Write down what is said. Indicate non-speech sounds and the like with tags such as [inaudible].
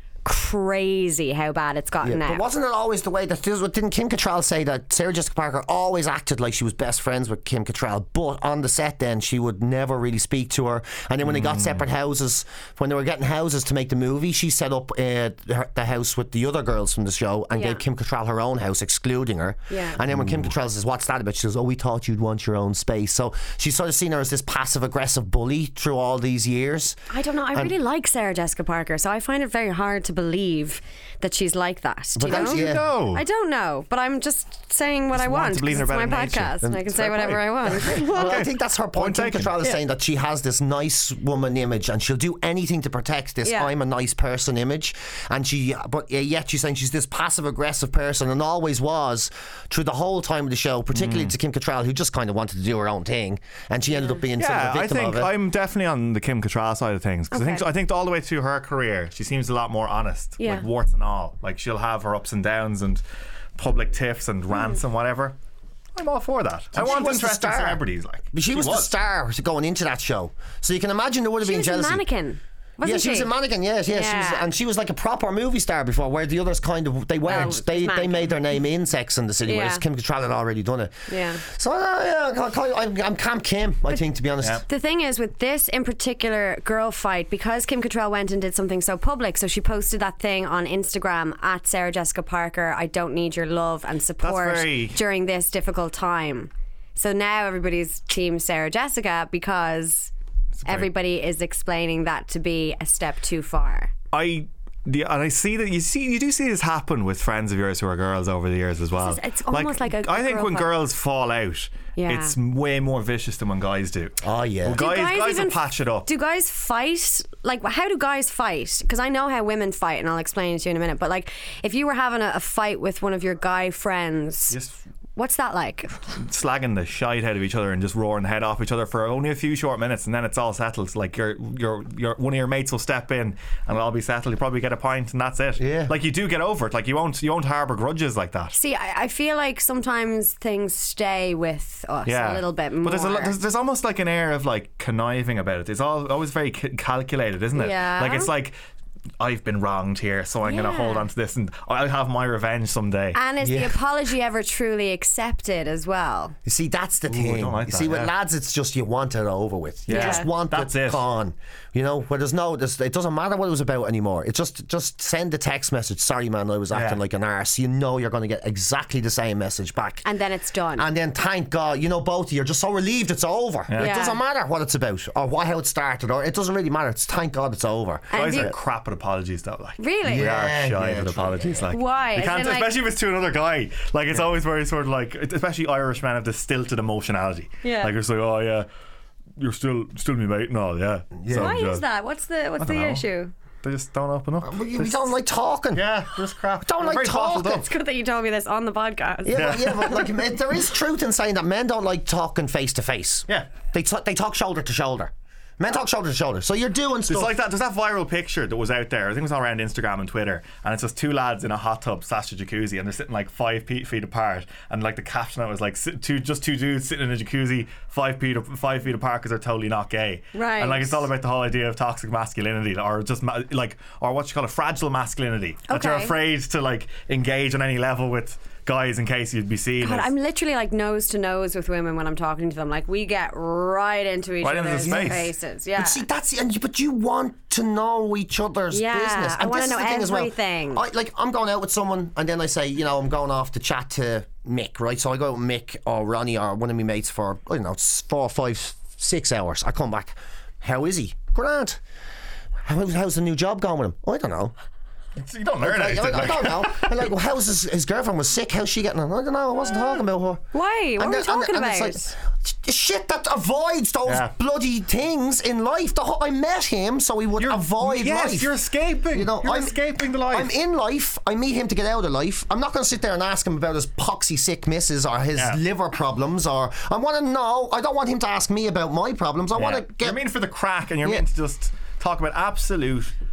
crazy how bad it's gotten now. But wasn't it always the way that this? Didn't Kim Cattrall say that Sarah Jessica Parker always acted like she was best friends with Kim Cattrall, but on the set then she would never really speak to her. And then when they Mm. got separate houses, when they were getting houses to make the movie, she set up uh, her, the house with the other girls from the show and Yeah. gave Kim Cattrall her own house, excluding her. Yeah. Mm. And then when Kim Cattrall says, "What's that about?" she says, "Oh, we thought you'd want your own space." So she's sort of seen her as this passive aggressive bully through all these years. I don't know. I really like Sarah Jessica Parker, so I find it very hard to believe that she's like that. Do But you that's- know? yeah. No. I don't know, but I'm just saying what I want want. to believe in 'cause her it's my better nature. podcast, and I can say fair whatever play. I want. Well, I think that's her point. I Point think taken. Catrall is saying that she has this nice woman image, and she'll do anything to protect this Yeah. "I'm a nice person" image. And she, but uh, yet she's saying she's this passive aggressive person, and always was through the whole time of the show, particularly Mm. to Kim Cattrall, who just kind of wanted to do her own thing, and she ended up being Yeah, sort of a I victim think of it. I'm definitely on the Kim Cattrall side of things because I think Okay. I think all the way through her career, she seems a lot more honest, Yeah. like warts and all. Like she'll have her ups and downs and public tiffs and rants and whatever. I'm all for that. I And she want was the interesting star. celebrities. Like But she, was, the star going into that show, so you can imagine there would have She been was a jealousy. mannequin, wasn't Yeah, she was a mannequin. Yes, yes, She was, Yeah. and she was like a proper movie star before, where the others kind of they weren't. Well, they they mannequin. made their name in Sex and the City, whereas Yeah. Kim Cattrall had already done it. Yeah. So uh, yeah, I call- I'm, I'm Camp Kim. I think to be honest. Yeah. The thing is, with this in particular girl fight, because Kim Cattrall went and did something so public, so she posted that thing on Instagram at Sarah Jessica Parker. I don't need your love and support very- during this difficult time. So now everybody's team Sarah Jessica because very- everybody is explaining that to be a step too far. I the, and I see that you see you do see this happen with friends of yours who are girls over the years as well. is- it's almost like a I think girl when fight. girls fall out, Yeah. it's way more vicious than when guys do. Oh yeah. Well, guys, guys, will patch it up. Do guys fight? Like, how do guys fight? Because I know how women fight, and I'll explain it to you in a minute. But like, if you were having a, a fight with one of your guy friends, Just what's that like? slagging the shite out of each other and just roaring the head off each other for only a few short minutes, and then it's all settled. Like your your your one of your mates will step in, and it'll all be settled. You probably get a pint, and that's it. Yeah. Like you do get over it. Like you won't you won't harbour grudges like that. See, I, I feel like sometimes things stay with us Yeah, a little bit more. But there's a lot. There's, there's almost like an air of like conniving about it. It's all always very c- calculated, isn't it? Yeah. Like it's like. I've been wronged here, so I'm going Yeah. to hold on to this, and I'll have my revenge someday. and is the Yeah. apology ever truly accepted as well? You see, that's the I thing. don't like you that, see, with yeah. lads, it's just you want it over with. You Yeah. just want That's it it. gone. You know, where there's no, there's, it doesn't matter what it was about anymore. It just, just send a text message. Sorry, man, I was acting like an arse. You know, you're going to get exactly the same message back. And then it's done. And then thank God, you know, both of you are just so relieved it's over. It Yeah. doesn't matter what it's about or why, how it started, or it doesn't really matter. It's thank God it's over. And Guys do- are crap at apologies, though. Like Really? we Yeah, are shy yeah, at true. apologies. Like Why? You As can't, in, like- especially if it's to another guy. Like it's always very sort of like, especially Irish men have this stilted emotionality. Yeah. Like it's like, oh yeah, you're still still my mate and all. Yeah. So, Why yeah. is that? What's the what's the know. issue? They just don't open up. We, They're we don't like talking. Yeah, there's crap. Don't We're like very bottled talking. up. It's good that you told me this on the podcast. Yeah, but, yeah, but like [laughs] men- there is truth in saying that men don't like talking face to face. Yeah. they t- they talk shoulder to shoulder. Men talk shoulder to shoulder. So you're doing stuff. It's like that. There's that viral picture that was out there. I think it was all around Instagram and Twitter. And it's just two lads in a hot tub slash a jacuzzi, and they're sitting like five pe- feet apart. And like the caption on it was like sit- two, just two dudes sitting in a jacuzzi, five feet five feet apart because they're totally not gay. Right. And like it's all about the whole idea of toxic masculinity, or just ma- like or what you call a fragile masculinity that you're Okay. afraid to like engage on any level with guys in case you'd be seen. God, as- I'm literally like nose to nose with women when I'm talking to them. Like we get right into each Right into the other's space. faces. Yeah. But see, that's and you, but you want to know each other's Yeah, business. I And wanna this is know the thing As everything. well. I, like I'm going out with someone, and then I say, you know, I'm going off to chat to Mick, right? So I go out with Mick or Ronnie or one of my mates for I don't know s- four, five, six hours. I come back. How is he? Grand. How, how's the new job going with him? I don't know. you don't learn Like, anything. I, I like- don't [laughs] know. And like, well, how's his, his girlfriend was sick? How's she getting on? I don't know. I wasn't talking about her. Why? What And were we then- and- talking and about? it's like, "Sh- shit that avoids those Yeah. bloody things in life. The, whole- I met him so he would avoid yes, life. you're escaping. You know, you're I'm- escaping the life. I'm in life. I meet him to get out of life. I'm not going to sit there and ask him about his poxy sick missus or his Yeah. liver problems. Or I want to know. I don't want him to ask me about my problems. I want to you're get mean for the crack, and you're Yeah. meant to just talk about absolute